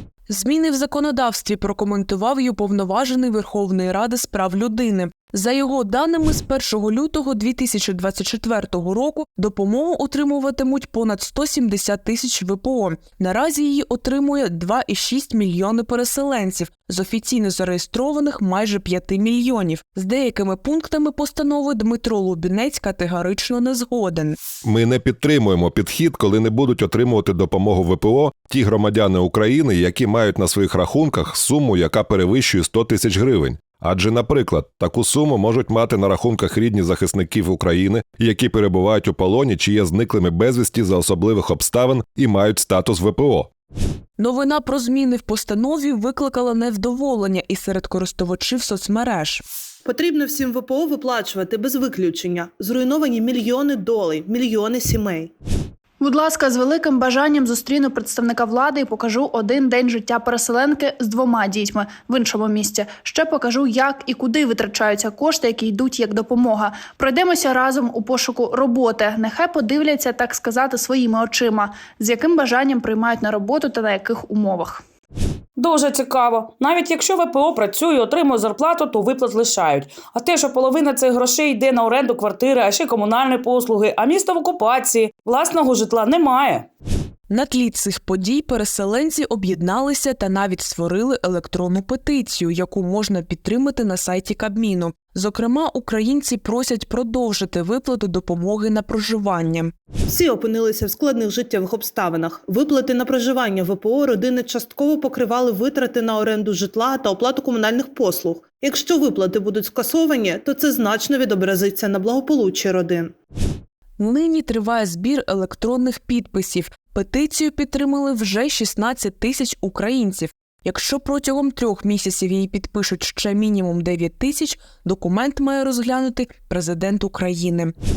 Зміни в законодавстві прокоментував й уповноважений Верховної Ради з прав людини. За його даними, з 1 лютого 2024 року допомогу отримуватимуть понад 170 тисяч ВПО. Наразі її отримує 2,6 мільйони переселенців, з офіційно зареєстрованих майже 5 мільйонів. З деякими пунктами постанови Дмитро Лубінець категорично не згоден. Ми не підтримуємо підхід, коли не будуть отримувати допомогу ВПО ті громадяни України, які мають на своїх рахунках суму, яка перевищує 100 тисяч гривень. Адже, наприклад, таку суму можуть мати на рахунках рідні захисників України, які перебувають у полоні чи є зниклими безвісті за особливих обставин і мають статус ВПО. Новина про зміни в постанові викликала невдоволення і серед користувачів соцмереж. Потрібно всім ВПО виплачувати без виключення. Зруйновані мільйони долей, мільйони сімей. Будь ласка, з великим бажанням зустріну представника влади і покажу один день життя переселенки з двома дітьми в іншому місті. Ще покажу, як і куди витрачаються кошти, які йдуть як допомога. Пройдемося разом у пошуку роботи. Нехай подивляться, так сказати, своїми очима, з яким бажанням приймають на роботу та на яких умовах. Дуже цікаво. Навіть якщо ВПО працює, отримує зарплату, то виплат лишають. А те, що половина цих грошей йде на оренду квартири, а ще комунальні послуги, а місто в окупації, власного житла немає. На тлі цих подій переселенці об'єдналися та навіть створили електронну петицію, яку можна підтримати на сайті Кабміну. Зокрема, українці просять продовжити виплату допомоги на проживання. Всі опинилися в складних життєвих обставинах. Виплати на проживання ВПО родини частково покривали витрати на оренду житла та оплату комунальних послуг. Якщо виплати будуть скасовані, то це значно відобразиться на благополуччі родин. Нині триває збір електронних підписів. Петицію підтримали вже 16 тисяч українців. Якщо протягом трьох місяців її підпишуть ще мінімум 9 тисяч, документ має розглянути президент України.